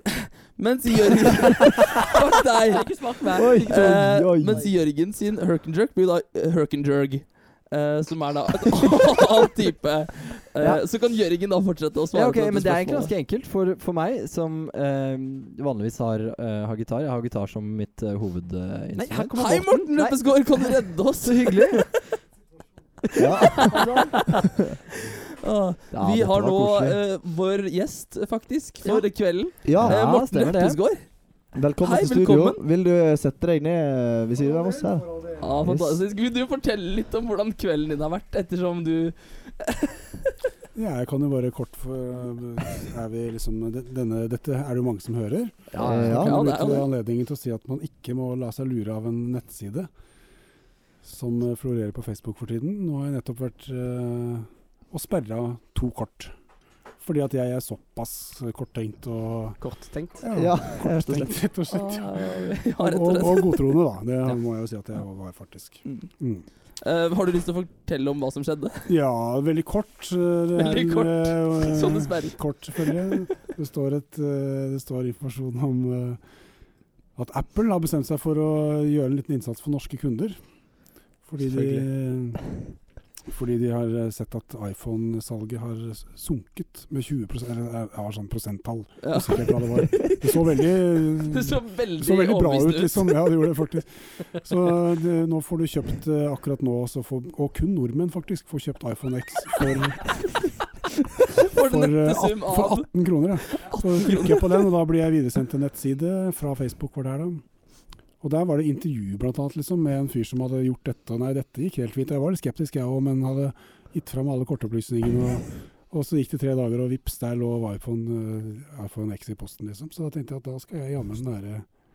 Mens Jørgen Fuck deg! Ikke smak meg. Oi, Eh, oi, oi. mens Jørgen sin herk and jerk blir da eh, herk and jerk. eh, som er da en annen type. Eh, Ja. Så kan Jørgen da fortsette å svare Ja, på ok, dette men det er egentlig sånn spørsmålet. ganske enkelt for, for meg, som eh, vanligvis har, eh, har gitar. Jeg har gitar som mitt eh, Nei, her hovedinstrument. kommer Hei, Morten Morten. Nei. Øppesgaard, kan du redde oss? Så hyggelig. Ja. Ah, Ja, vi dette har var nå koselig. eh, vår gjest, faktisk, for kvelden. ja. Eh, Morten stemmer det. Øppesgaard. Velkommen Hei, til studio. velkommen. Vil du eh, sette deg ned eh, ved siden av oss her? Ja, fantastisk. Vil du fortelle litt om hvordan kvelden din har vært, ettersom du Ja, jeg kan jo bare kort for, er vi liksom, de- denne, Dette er det jo mange som hører. Ja, Eh, Jeg ja. kan det er jo bruke det. anledningen til å si at man ikke må la seg lure av en nettside som eh, florerer på Facebook for tiden. Nå har jeg nettopp vært eh, og sperra to kort. Fordi at jeg er såpass korttenkt og Korttenkt. Ja, rett og slett. korttenkt, rett og ah, slett. ja, Og, rett og og, slett. og godtroende, da. Det Ja. må jeg jo si at jeg var, faktisk. Mm. Mm. Eh, Har du lyst til å fortelle om hva som skjedde? Ja, veldig kort. eh, det er Veldig en, kort. eh, eh, Sånne sperrer. Kort, selvfølgelig. Det står, et, eh, det står informasjon om eh, at Apple har bestemt seg for å gjøre en liten innsats for norske kunder. Fordi de, fordi de har eh, sett at iPhone-salget har sunket med 20 eller Jeg har sånn prosenttall. Ja. Usikkert hva det var. Det så veldig Det så det veldig, så veldig bra ut, overbevisende liksom. Ja, det gjorde det faktisk. Så det, nå får du kjøpt eh, akkurat nå, så får, og kun nordmenn faktisk, får kjøpt iPhone X for For for, den eh, nette at- sum for av 18 kroner, ja. Så trykker jeg på den, og da blir jeg videresendt til en nettside fra Facebook. hvor det er da. Og der var det intervju blant annet, liksom, med en fyr som hadde gjort dette. Og nei, dette gikk helt fint. Jeg var litt skeptisk jeg òg, men hadde gitt fram alle kortopplysningene. Og, og så gikk det tre dager, og vips, der lå iPhone, eh, iPhone X i posten, liksom. Så da tenkte jeg at da skal jeg jammen være,